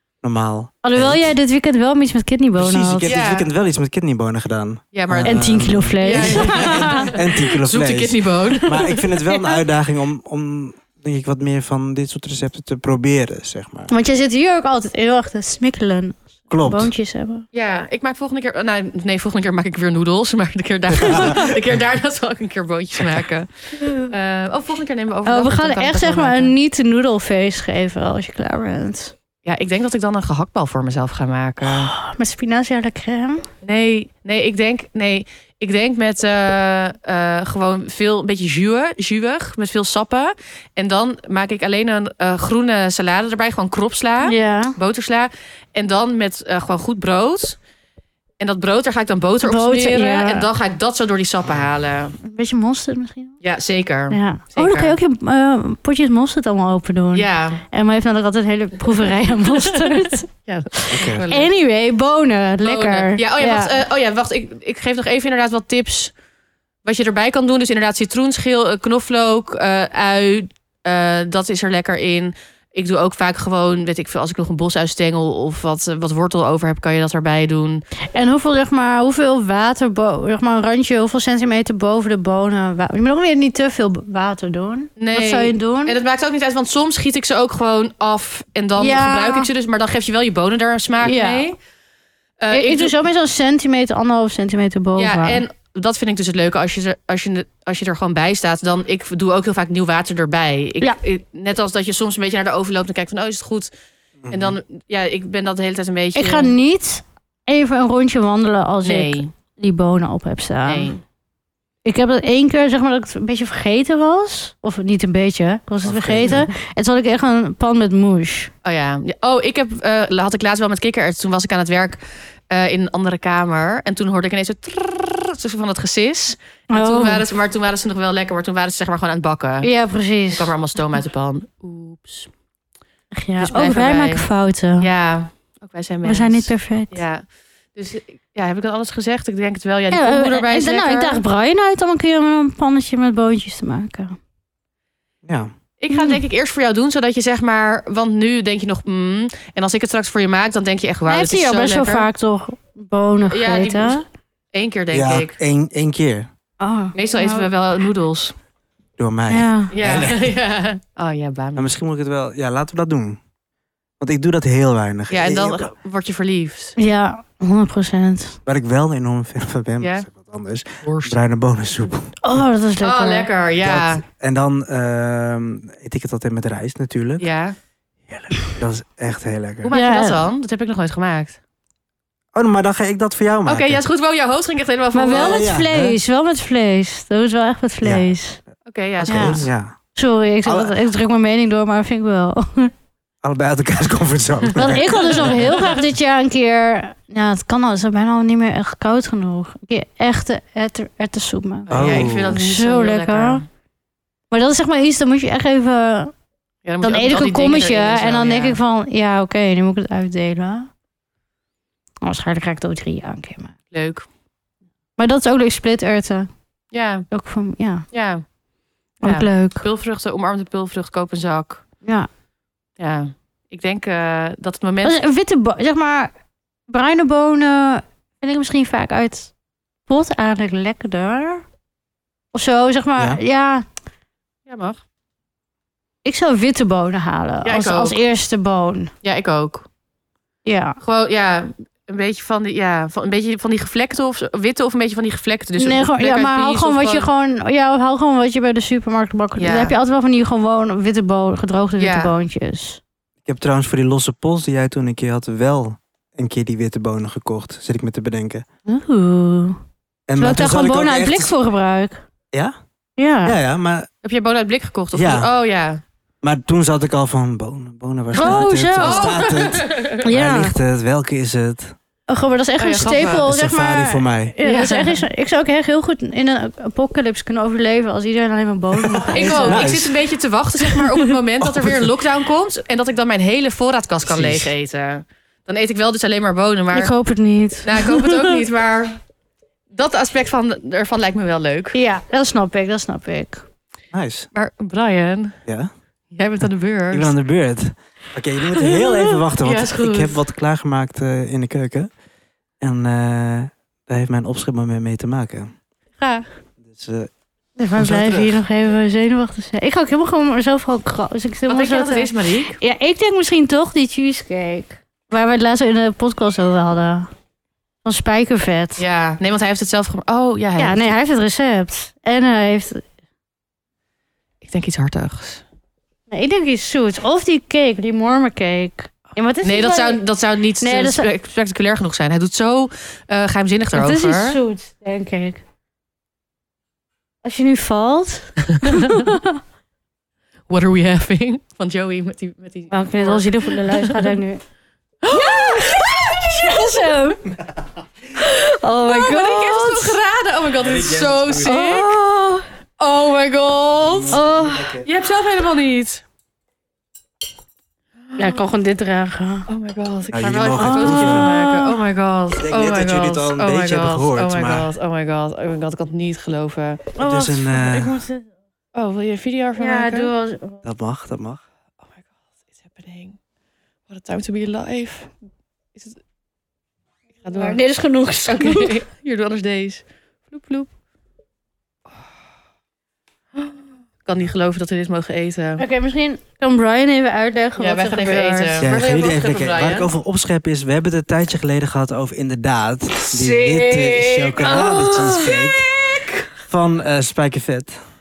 normaal... Alhoewel eet. jij dit weekend wel iets met kidneybonen Precies, ik had. heb Ja. dit weekend wel iets met kidneybonen gedaan. Ja, maar Eh, En 10 kilo vlees. Ja, En 10 kilo zoek de vlees. kidneyboon. Maar ik vind het wel een uitdaging om, om denk ik, wat meer van dit soort recepten te proberen, zeg maar. Want jij zit hier ook altijd heel erg te smikkelen. Klopt. Boontjes hebben. Ja, ik maak volgende keer... Nou, nee, volgende keer maak ik weer noedels. Maar de keer daarna, de keer daarna zal ik een keer boontjes maken. Eh, oh, volgende keer nemen we over. Oh, we gaan echt zeg maar een niet-noedelfeest geven als je klaar bent. Ja, ik denk dat ik dan een gehaktbal voor mezelf ga maken. Ah, Met spinazie à la crème. Nee, nee, ik denk, nee, ik denk met eh, eh, gewoon veel, een beetje jue, juwig, met veel sappen. En dan maak ik alleen een eh, groene salade erbij, gewoon kropsla, Ja. botersla. En dan met eh, gewoon goed brood. En dat brood, daar ga ik dan boter, op Boter, smeren. ja. En dan ga ik dat zo door die sappen halen. Een beetje mosterd misschien. Ja, zeker. Ja. Ja. Oh, dan kan je ook je eh, potjes mosterd allemaal open doen. En maar heeft namelijk altijd hele proeverijen aan mosterd. Oké. wel leuk. Anyway, bonen. Bonen. Lekker. Ja, oh ja, Wacht, eh, oh ja, wacht. Ik, ik geef nog even inderdaad wat tips. Wat je erbij kan doen. Dus inderdaad citroenschil, eh, knoflook, eh, ui. eh, dat is er lekker in. Ik doe ook vaak gewoon, weet ik veel, als ik nog een bosuistengel of wat, eh, wat wortel over heb, kan je dat erbij doen. En hoeveel, zeg maar, hoeveel water, bo- zeg maar een randje, hoeveel centimeter boven de bonen? wa- Je moet ook weer niet te veel water doen. Nee. Wat zou je doen? En dat maakt ook niet uit, want soms schiet ik ze ook gewoon af en dan Ja. gebruik ik ze dus. Maar dan geef je wel je bonen daar een smaak Ja. mee. Eh, ik, ik doe zo meestal een centimeter, anderhalf centimeter boven. Ja, en dat vind ik dus het leuke. Als je er, als je, als je er gewoon bij staat, dan ik doe ook heel vaak nieuw water erbij. Ik, Ja. ik- net als dat je soms een beetje naar de overloopt en kijkt van, oh, is het goed? En dan, ja, ik ben dat de hele tijd een beetje... Ik ga niet even een rondje wandelen als ik Nee, die bonen op heb staan. nee. Ik heb dat één keer, zeg maar, dat ik het een beetje vergeten was. Of niet een beetje, ik was het Oké. vergeten. En toen had ik echt een pan met mousse. Oh ja. Ja, Oh, ik heb, eh, had ik laatst wel met kikker. Toen was ik aan het werk eh, in een andere kamer. En toen hoorde ik ineens zo... trrrr, zo van dat gesis. En toen waren ze, maar toen waren ze nog wel lekker. Maar toen waren ze zeg maar gewoon aan het bakken. Oh. Ja, Toen precies. kwam er allemaal stoom uit de pan. Oeps. Ja, Dus blijf ook wij erbij. maken fouten. Ja, ook wij zijn We mensen. zijn niet perfect. Ja, dus ja, heb ik dan alles gezegd? Ik denk het wel. Ja, die Ja, kombu eh, erbij en is dan- nou, ik lekker. daag Brian uit om een keer een pannetje met boontjes te maken. Ja. Ik ga het denk ik eerst voor jou doen, zodat je zeg maar... Want nu denk je nog, mm, en als ik het straks voor je maak, dan denk je echt, Hij wauw, dit heeft is hier zo al best lekker. wel vaak toch bonen Ja, die gegeten? moest- Eén keer denk ja, ik. Één, één keer. oh. Meestal eten we wel noedels. Door mij. Ja. Ja. ja. Oh ja, baan. Maar misschien moet ik het wel... Ja, laten we dat doen. Want ik doe dat heel weinig. Ja, en Ik- dan word je verliefd. ja, 100 procent. Waar ik wel enorm fan van ben, Ja. dat is wat anders. Bruine bonensoep. Oh, dat is lekker. Oh, lekker, ja. Dat- en dan ehm, eet ik het altijd met rijst natuurlijk. ja. Dat is echt heel lekker. Hoe maak je Ja. dat dan? Dat heb ik nog nooit gemaakt. Oh, maar dan ga ik dat voor jou Oké, maken. ja, is goed. Wow, jouw hoofd ging echt helemaal van... Maar wel wow. met ja, hè? vlees, wel met vlees. Dat is wel echt met vlees. Oké, ja, is Oké. goed. Dus ja. Sorry, ik, zeg Alle- dat- ik druk mijn mening door, maar vind ik wel. Allebei uit elkaars comfortzone. Want ik wil dus nog heel graag dit jaar een keer... Nou, het kan al, het is bijna al niet meer echt koud genoeg. Een keer echte erwten- erwtensoep maken. Oh, Ja, ik vind dat niet zo, heel lekker. lekker. Maar dat is zeg maar iets, dan moet je echt even... Ja, moet je Dan ook eet ik al een die dingen kommetje erin en, zo, dan denk ja. ik van, ja oké, nu moet ik het uitdelen. Waarschijnlijk ga ik het ook drie jaar een keer maken. Leuk. Maar dat is ook leuk, splitterten. Ja, Ook van, ja, ja. ook Ja. Oh, leuk. Pulvruchten, omarmde pulvrucht, koop een zak. Ja. Ja, ik denk eh, dat het moment... Dat is een witte, bo- zeg maar, bruine bonen, vind ik misschien vaak uit pot eigenlijk lekkerder. Of zo, zeg maar. Ja, Ja, mag. ik zou witte bonen halen Ja, ik als, ook. als eerste boon. Ja, ik ook. Ja. Gewoon, ja, een beetje van die, ja, van, een beetje van die gevlekte of zo- witte of een beetje van die gevlekte. Dus nee, een gewoon, Black ja, Eyed maar hou Peas gewoon of wat je gewoon, ja, hou gewoon wat je bij de supermarkt bakken. Ja. Dan heb je altijd wel van die gewoon witte boon, gedroogde witte Ja. boontjes. Ik heb trouwens voor die losse pols die jij toen een keer had, wel een keer die witte bonen gekocht. Zit ik me te bedenken. Oeh. En Terwijl ik daar toen zat gewoon ook bonen uit echt- blik voor gebruik. Ja? Ja. Ja, ja, maar, Heb jij bonen uit blik gekocht? Of Ja. niet? Oh ja. maar toen zat ik al van bonen, bonen, Oh, waar staat het? zo. Waar staat het? Ja. Waar ligt het? Welke is het? Oh, gewoon, dat is echt Oh ja, een grappig. stapel, Een zeg safari maar. voor mij. Ja, dat is echt iets- ik zou ook echt heel goed in een apocalypse kunnen overleven als iedereen alleen maar bonen mag Ik eten. ook. Ik Nice. zit een beetje te wachten zeg maar, op het moment dat er weer een lockdown komt. En dat ik dan mijn hele voorraadkast kan Precies. leeg eten. Dan eet ik wel dus alleen maar bonen. Maar Ik hoop het niet. nou, ik hoop het ook niet. Maar dat aspect van, ervan lijkt me wel leuk. Ja, dat snap ik, dat snap ik. Nice. Maar Brian, Ja, jij bent aan de beurt. ik ben aan de beurt. Oké, jullie moeten heel even wachten, Ja, want is goed. ik heb wat klaargemaakt eh, in de keuken. En eh, daar heeft mijn opschrift maar mee, mee te maken. Ja. Dus eh, We zo blijven terug. hier nog even zenuwachtig zijn. Ik ga ook helemaal gewoon mezelf ook gra- Dus ik Wat zit helemaal denk je zo dat het te- is, Marieke? Ja, ik denk misschien toch die cheesecake. Waar we het laatst in de podcast over hadden. Van spijkervet. Ja, Ja, nee, want hij heeft het zelf gemaakt. Oh, ja. hij heeft- nee, hij heeft het recept. En hij heeft... Ik denk iets hartigs. Nee, ik denk iets zoets. Of die cake, die mormercake. Ja, maar het is Nee, niet dat wel- zou, dat zou niet Nee, eh, dat zou- spe- spectaculair genoeg zijn. Hij doet zo eh, geheimzinnig Het is iets erover. zoets, denk ik. Als je nu valt... What are we having? Van Joey met die... Met die... Nou, ik vind het wel zielig voor de luisteraar nu. Dat is hem. Oh my Oh, maar ik heb het god. toch geraden. Oh my god, dit is zo sick. Oh. Oh my god. Oh. Je hebt zelf helemaal niet. Ja, ik kan gewoon dit dragen. Oh my god. Ik Nou, ga er wel jullie even een mogen het fotootje van doen. maken. Oh my god. Ik denk oh net my dat jullie het god. al een Oh my beetje hebben god. gehoord, Oh my maar- god. Oh my god. Oh my god. Ik kan het niet geloven. Oh, Het is wat een, voor- eh, ik moet dit- Oh, wil je een video ervan Ja, maken? doe wel. dat mag, dat mag. Oh my god. It's happening. What a time to be alive. Is het... Ik ga door. Maar dit is genoeg. is Oké, genoeg. hier doe anders deze. Vloep, vloep. Ik kan niet geloven dat we dit mogen eten. Oké, misschien kan Brian even uitleggen Ja, wat wij er gaan even gebeurt. eten. Ja, Waar wil gaan je over jullie even kijken. opscheppen, Waar ik over opschep is, we hebben het een tijdje geleden gehad over inderdaad die witte Sick. chocolade Oh, cheesecake van eh Spijkervet.